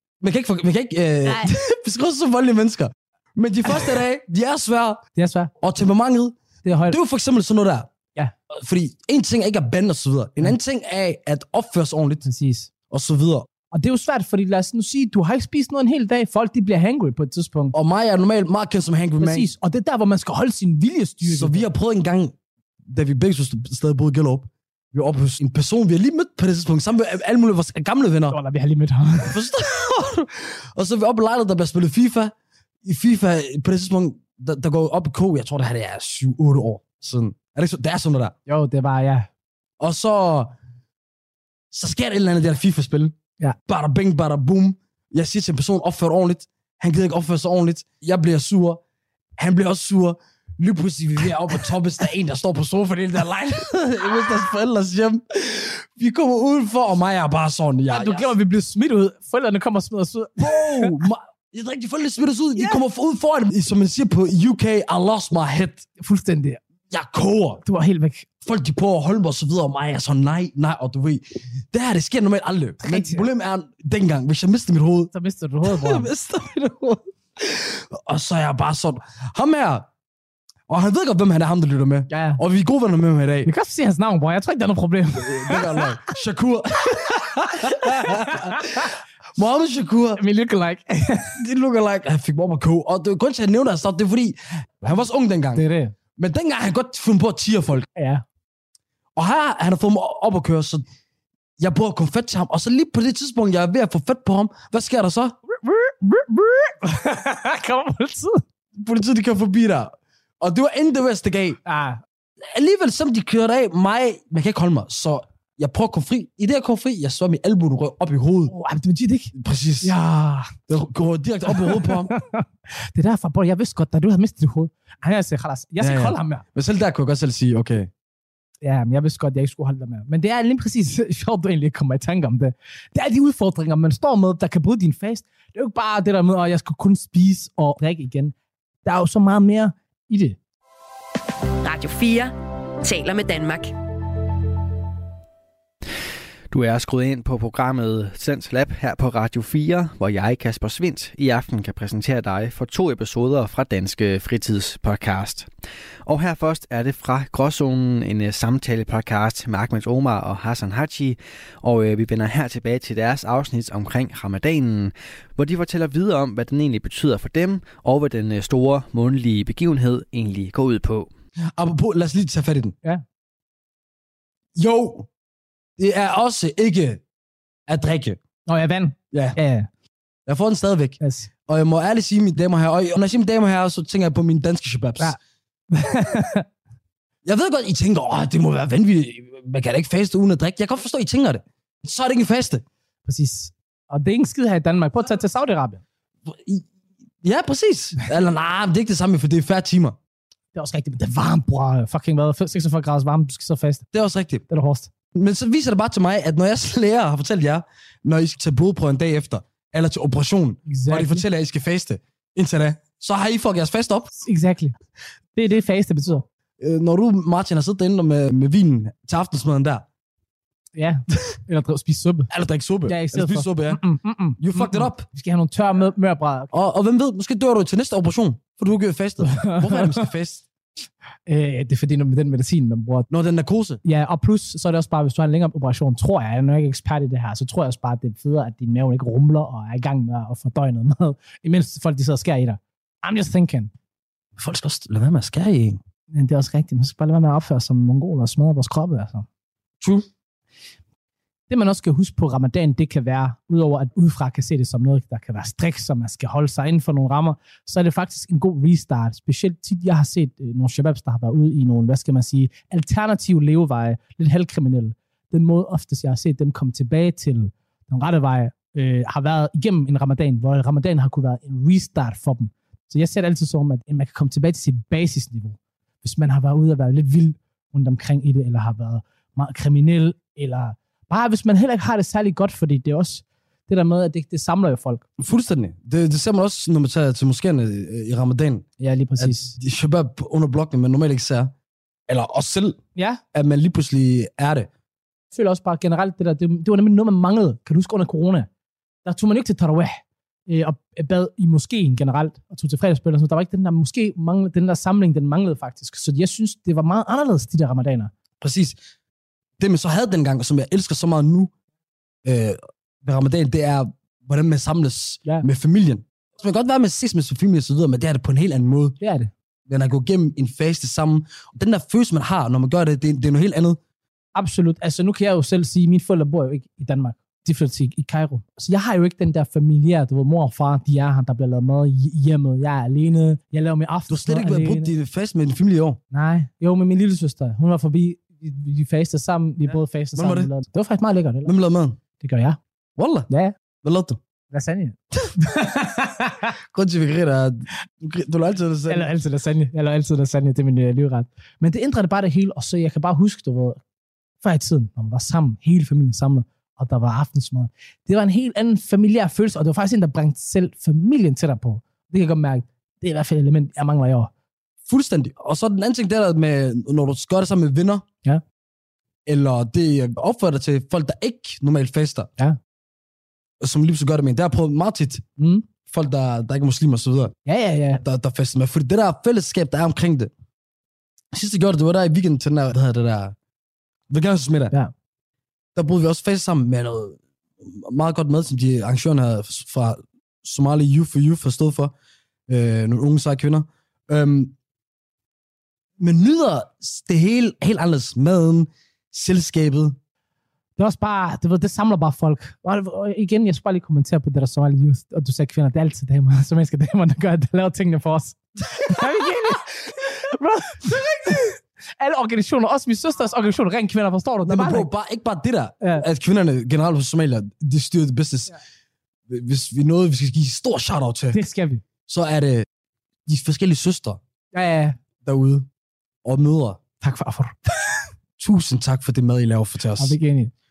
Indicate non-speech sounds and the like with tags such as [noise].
man kan ikke, man kan ikke øh, beskrive [laughs] som voldelige mennesker. Men de første dage, de er svære, Det er svært. og temperamentet, Det er højt. det er jo for eksempel sådan noget der. Ja. Fordi en ting er ikke at bande og så videre. En anden ting er at opføre sig ordentligt Præcis. og så videre. Og det er jo svært, fordi lad os nu sige, du har ikke spist noget en hel dag. Folk, de bliver hangry på et tidspunkt. Og mig er normalt meget kendt som hangry man. Præcis. Og det er der, hvor man skal holde sin viljestyrke. Så vi har prøvet en gang, da vi begge stadig boede i Gellerup, vi var oppe hos en person, vi har lige mødt på det tidspunkt, sammen med alle mulige vores gamle venner. Eller, vi har lige mødt ham. [laughs] Forstår du? Og så er vi oppe i lejlighed, der bliver spillet FIFA. I FIFA, på det tidspunkt, der, der går op i K, jeg tror, det her det er 7-8 år siden. Er det, ikke så? det er sådan noget der. jo, det var, ja. Og så, så sker der et eller andet der FIFA-spil. Ja. Bada bing, bada boom. Jeg siger til en person, opfør dig ordentligt. Han gider ikke opføre sig ordentligt. Jeg bliver sur. Han bliver også sur. Lige pludselig vi er oppe på toppen, der er en, der står på sofaen i den der lejlighed. [laughs] Jeg ved, deres forældres hjem. Vi kommer udenfor, og mig er bare sådan, jeg, ja du glemmer, at vi bliver smidt ud. Forældrene kommer og smider os ud. Bro, ma- jeg rigtig forældre smidt os ud. De kommer ud foran, som man siger på UK, I lost my head. Fuldstændig. Jeg koger. Du var helt væk. Folk de prøver at holde mig og så videre, og mig er så nej, nej, og du ved, det her, det sker normalt aldrig. Men problemet er, dengang, hvis jeg mister mit hoved, Så mister du hovedet, [laughs] jeg bror. mister mit hoved. Og så er jeg bare sådan, ham her, og han ved godt, hvem han er, ham der lytter med. Ja, ja. Og vi er gode venner med ham i dag. Vi kan også sige hans navn, bror. Jeg tror ikke, der er noget problem. Det gør jeg Shakur. [laughs] Mohammed Shakur. Min lookalike. [laughs] Det looker like, han fik mig op at koge. Og det er grund til, at jeg nævner hans navn, det er fordi, han var så ung dengang. det er det. Men dengang har han godt fundet på at tire folk. Ja. Og her han har fået mig op at køre, så jeg prøver at komme fat til ham. Og så lige på det tidspunkt, jeg er ved at få fat på ham, hvad sker der så? [laughs] Kommer politiet? Politiet, de kører forbi der. Og det var inden det værste gav. Ah, Alligevel, som de kørte af mig, man kan ikke holde mig, så jeg prøver at komme fri. I det, jeg kommer fri, jeg så mit albue røg op i hovedet. oh, det betyder ikke. Præcis. Ja. Det går direkte op i hovedet på ham. [laughs] Det er derfor, bror, jeg vidste godt, da du havde mistet dit hoved. Han sagt, "Khalas, jeg skal Ja, ja, ja. holde ham med. Men selv der kunne jeg godt selv sige, okay, Ja, men jeg vidste godt, at jeg ikke skulle holde dig med. Men det er lige præcis [laughs] sjovt, du egentlig kommer i tanke om det. Det er de udfordringer, man står med, der kan bryde din fast. Det er jo ikke bare det der med, at jeg skal kun spise og drikke igen. Der er jo så meget mere i det. Radio 4 taler med Danmark. Du er skruet ind på programmet Sens Lab her på Radio 4, hvor jeg, Kasper Svindt, i aften kan præsentere dig for to episoder fra Danske Fritidspodcast. Og her først er det fra Gråzonen, en uh, samtale-podcast med Ahmed Omar og Hassan Haji, og uh, vi vender her tilbage til deres afsnit omkring ramadanen, hvor de fortæller videre om, hvad den egentlig betyder for dem, og hvad den uh, store månedlige begivenhed egentlig går ud på. apropos, lad os lige tage fat i den. Ja. Jo, det er også ikke at drikke. Nå, jeg vand. Ja. Ja, ja. Jeg får den stadigvæk. Yes. Og jeg må ærligt sige, mine damer her, og når jeg siger mine damer her, så tænker jeg på mine danske shababs. Ja. [laughs] jeg ved godt, I tænker, åh, det må være vanvittigt. Man kan da ikke faste uden at drikke. Jeg kan godt forstå, I tænker det. Så er det ikke en faste. Præcis. Og det er ingen skid her i Danmark. Prøv at tage til Saudi-Arabien. Ja, præcis. Eller nej, det er ikke det samme, for det er færre timer. Det er også rigtigt, men det er varmt, bror. Fucking hvad? 46 grader varmt, du skal så fast. Det er også rigtigt. Det er det hårdest. Men så viser det bare til mig, at når jeg [laughs] lærer har fortalt jer, når I skal tage blodprøve en dag efter, eller til operation, Exactly. og de fortæller, at I skal faste indtil da, så har I fucket jeres fast op. Exactly. Det er det fase, det betyder. Øh, når du, Martin, har siddet derinde med, med vinen til aftensmaden der, Ja. [laughs] Eller spise suppe. eller drikke suppe, Ja, i stedet spise suppe, ja. Mm, mm, mm, You fucked it up. Vi skal have nogle tørre mør- mørbrædder. Og, og hvem ved, måske dør du til næste operation, for du har ikke fastet. [laughs] Hvorfor er det, man skal faste? Øh, det er fordi, når den medicin, man bruger. Når den narkose. Ja, og plus, så er det også bare, hvis du har en længere operation, tror jeg, jeg er nok ikke ekspert i det her, så tror jeg også bare, at det er federe, at din mave ikke rumler og er i gang med at fordøje noget [laughs] mad, imens folk de sidder og skærer i dig. I'm just thinking. Folk skal også lade være med at skære i en. Men det er også rigtigt. Man skal bare lade være med at opføre som mongoler og smadre vores kroppe. Altså. True. Det man også skal huske på ramadan, det kan være, udover at udefra kan se det som noget, der kan være strik, som man skal holde sig inden for nogle rammer, så er det faktisk en god restart. Specielt tit, jeg har set øh, nogle shababs, der har været ude i nogle, hvad skal man sige, alternative leveveje, lidt halvkriminelle. Den måde oftest, jeg har set dem komme tilbage til den rette vej, øh, har været igennem en ramadan, hvor ramadan har kunne være en restart for dem. Så jeg ser det altid som, at man kan komme tilbage til sit basisniveau. Hvis man har været ude og været lidt vild rundt omkring i det, eller har været meget kriminel, eller bare hvis man heller ikke har det særlig godt, fordi det er også det der med, at det, det samler jo folk. Fuldstændig. Det, det ser man også, når man tager til moskéerne øh, i ramadan. Ja, lige At præcis. de shabab under blokken, man normalt ikke ser. Eller også selv, Ja, at man lige pludselig er det. jeg føler også bare generelt, det der, det, det var nemlig noget, man manglede. Kan du huske under corona? Der tog man ikke til tarawih øh, og bad i moskeen generelt, og tog til fredagsbøn og sådan. Der var ikke den der, måske manglede, den der samling, den manglede faktisk. Så jeg synes, det var meget anderledes, de der ramadaner. Præcis. Det, man så havde dengang, og som jeg elsker så meget nu øh, ved ramadan, det er, hvordan man samles Ja. med familien. Så man kan godt være med ses med sin familie og så videre, men det er det på en helt anden måde. Det er det. Man har gået igennem en faste sammen. Og den der følelse, man har, når man gør det, det, det er noget helt andet. Absolut. Altså, nu kan jeg jo selv sige, at mine forældre bor jo ikke i Danmark. De flytter til i Cairo. Så jeg har jo ikke den der familiære, du ved, mor og far, de er her, der bliver lavet mad i hjemmet. Jeg er alene. Jeg laver min aften. Du har slet ikke været brudt din fast med din familie i år. Nej. Jo, med min lille søster. Hun var forbi. Vi, vi fastede sammen. Vi Ja. både var sammen. det? Det var faktisk meget lækkert. Eller? Hvem lavede maden? Det gør jeg. Wallah. Ja. Hvad lavede du? Lasagne. [laughs] Grunden til, at vi griner, er, du, lader altid selv. Jeg laver altid lasagne. Jeg laver altid lasagne. Det er min øh, livret. Men det ændrede bare det hele. Og så jeg kan bare huske, du ved, før i tiden, når man var sammen, hele familien samlet, og der var aftensmad. Det var en helt anden familiær følelse, og det var faktisk en, der brændte selv familien til dig på. Det kan jeg godt mærke. Det er i hvert fald et element, jeg mangler i år. Fuldstændig. Og så den anden ting, det er der med, når du gør det sammen med venner, Ja. eller det opfører dig til folk, der ikke normalt fester, Ja. som lige så gør det med en. Det har jeg prøvet meget tit. Mm. Folk, der, der ikke er muslimer og så videre, Ja, ja, ja. der, der fester med. Fordi det der fællesskab, der er omkring det. Sidst jeg gjorde det, det var der i weekenden til den der, hvad hedder det der, veganersmiddag. Ja. Der boede vi også fast sammen med noget meget godt mad, som de arrangørerne havde fra Somali Youth for Youth har stået for. Øh, nogle unge seje kvinder. Øhm, man nyder det hele helt anderledes. Maden, selskabet. Det er også bare, det, ved, det samler bare folk. Og, og igen, jeg skal bare lige kommentere på det, der Somali Youth, og du sagde kvinder, det er altid damer, [laughs] som elsker damer, der gør, der laver tingene for os. er vi enige? Bro, det er rigtigt. Alle organisationer, også min søsters organisation, rent kvinder, forstår du? Det Nej, men bare, bro, bare, ikke bare det der, Ja. at kvinderne generelt hos Somalia, de styrer det business. Ja. Hvis vi noget, vi skal give stor shout-out til, det skal vi. så er det de forskellige søstre Ja, ja, ja. derude og mødre. Tak for affor. [laughs] Tusind tak for det mad, I laver for til os. Er vi ikke enige?